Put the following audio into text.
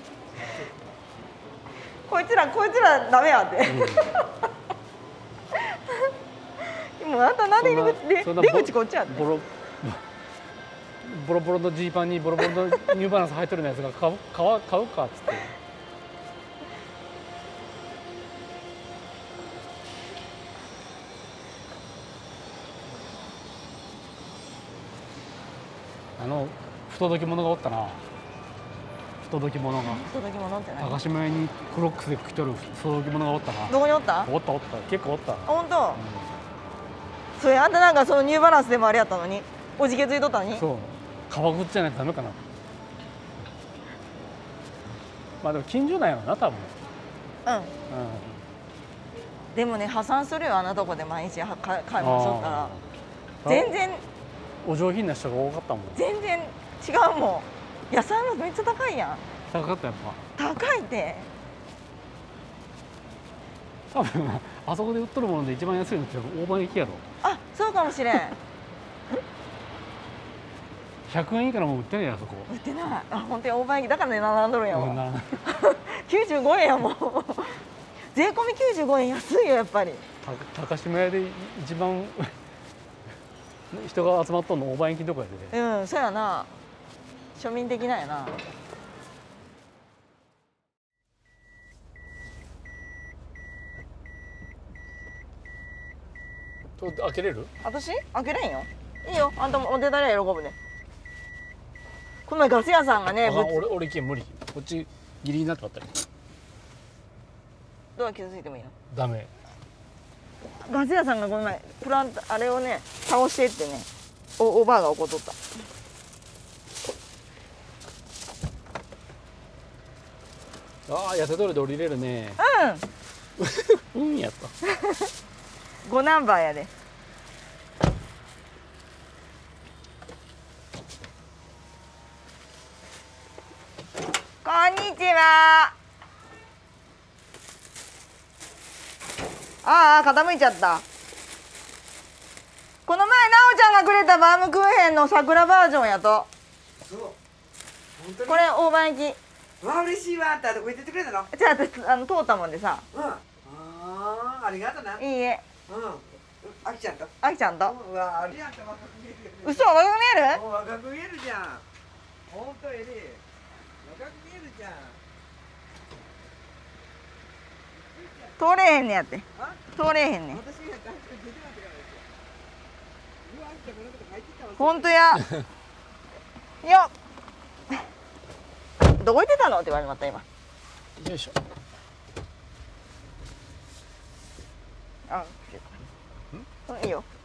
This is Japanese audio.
こいつらこいつらダメやって、 もうあんたなんで入り口そんでな出口こっちやってボロボロボロのジーパンにボロボロのニューバランス履いてるやつが買う買わ買うかっつってあの不届き者がおったな不届き者が届き物ってない高島屋にクロックスで着とる不届き者がおったなどこにおったあおったおった結構おった、本当うそれあんたなんかそのニューバランスでもあれやったのにおじけついとったのにん、そう革靴じゃないとダメかなまあでも近所なんやろな多分、うんうでもね破産するよあんなとこで毎日は買い買いん、物しとったらあー全然お上品な人が多かったもん全然違うもん野菜もめっちゃ高いやん高かったやっ高いってぱ多分あそこで売っとるもので一番安いのって大判焼きやろあそうかもしれん100円以下のもん売ってないやあそこ売ってないあ本当に大判焼きだからね並んどるんやうもんんな95円やもん税込み95円安いよやっぱりた高島屋で一番人が集まっとんの大判焼きのとこやで、うんそうやな庶民的なんやなと開けれる私開けれんよいいよあんたもお手だれ喜ぶねこの前ガス屋さんがねあぶつ俺俺け無理こっちギリギリになってばったりドア傷ついてもいいよダメガス屋さんがこの前プランターあれをね倒してってねおおばあが怒っとったああ痩せとるで降りれるねうんうんやった五ナンバーやで。こんにちは。ああ、傾いちゃった。この前、なおちゃんがくれたバームクーヘンの桜バージョンやと。そう。本当にこれ、大判焼き。わあ、嬉しいわって、あとこ言っててくれたの。じゃあ、私、あの、通ったもんでさ。うん。ああ、ありがとな。うんい。いえ、あきちゃんと。あきちゃんと。うわあ、ありがとう。若く見える。嘘、若く見える。もう若く見えるじゃん。本当エリー。若く見えるじゃん。通れへんねやってあ通れへんねん私が外国出てなくなるうわあきちゃんこのこと書いてたわほんと やよっどこ行ってたのって言われました今よいしょあうんいいよ